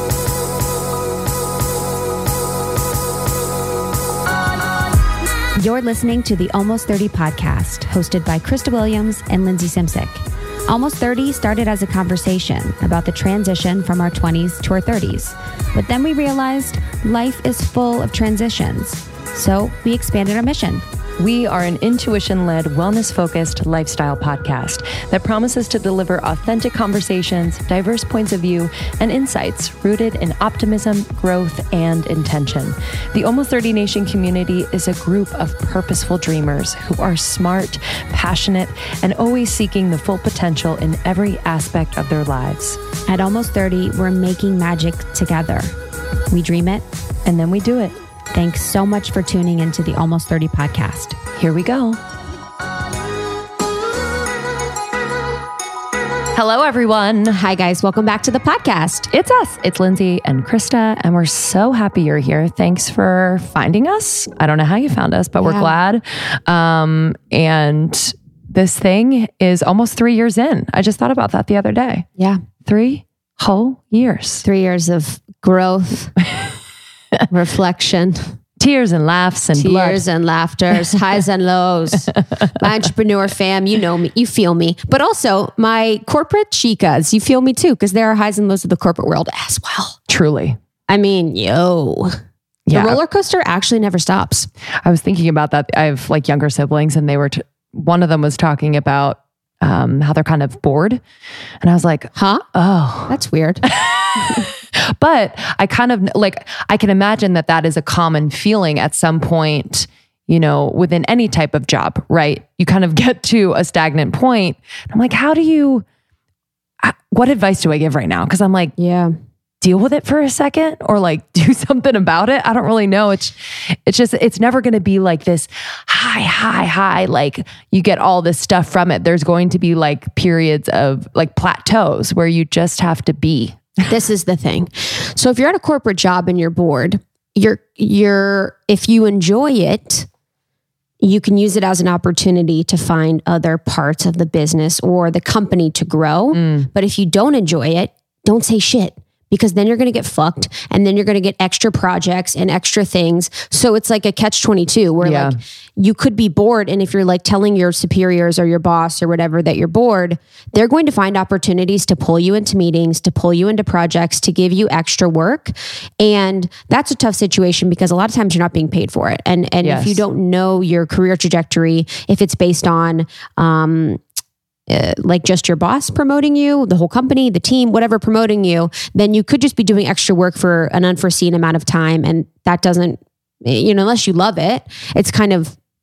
You're listening to the Almost 30 podcast, hosted by Krista Williams and Lindsey Simcik. Almost 30 started as a conversation about the transition from our 20s to our 30s. But then we realized life is full of transitions. So we expanded our mission. We are an intuition led, wellness focused lifestyle podcast that promises to deliver authentic conversations, diverse points of view, and insights rooted in optimism, growth, and intention. The Almost 30 Nation community is a group of purposeful dreamers who are smart, passionate, and always seeking the full potential in every aspect of their lives. At Almost 30, we're making magic together. We dream it, And then we do it. Thanks so much for tuning into the Almost 30 podcast. Here we go. Hello, everyone. Hi, guys. Welcome back to the podcast. It's us. It's Lindsey and Krista, and we're so happy you're here. Thanks for finding us. I don't know how you found us, but we're glad. Um, and this thing is almost three years in. I just thought about that the other day. Yeah. Three whole years. Three years of growth, reflection, Tears and laughs and tears and laughters, highs and lows. My entrepreneur fam, you know me, you feel me. But also my corporate chicas, you feel me too, because there are highs and lows of the corporate world as well. Truly. I mean, yo. The roller coaster actually never stops. I was thinking about that. I have like younger siblings, and they were, t- one of them was talking about um, how they're kind of bored. And I was like, Huh? oh, That's weird. But I kind of like, I can imagine that that is a common feeling at some point, you know, within any type of job, right? You kind of get to a stagnant point. I'm like, how do you, uh, what advice do I give right now? Because I'm like, Yeah. deal with it for a second or like do something about it. I don't really know. It's it's just it's never going to be like this high high high like you get all this stuff from it. There's going to be like periods of like plateaus where you just have to be. This is the thing. So if you're at a corporate job and you're bored, you're you're if you enjoy it, you can use it as an opportunity to find other parts of the business or the company to grow. Mm. But if you don't enjoy it, don't say shit because then you're going to get fucked and then you're going to get extra projects and extra things. So it's like a catch 22 where Yeah. like you could be bored and if you're like telling your superiors or your boss or whatever that you're bored, they're going to find opportunities to pull you into meetings, to pull you into projects, to give you extra work. And that's a tough situation because a lot of times you're not being paid for it. And and if you don't know your career trajectory, if it's based on um uh, like just your boss promoting you, the whole company, the team, whatever promoting you, then you could just be doing extra work for an unforeseen amount of time. And that doesn't, you know, unless you love it, it's kind of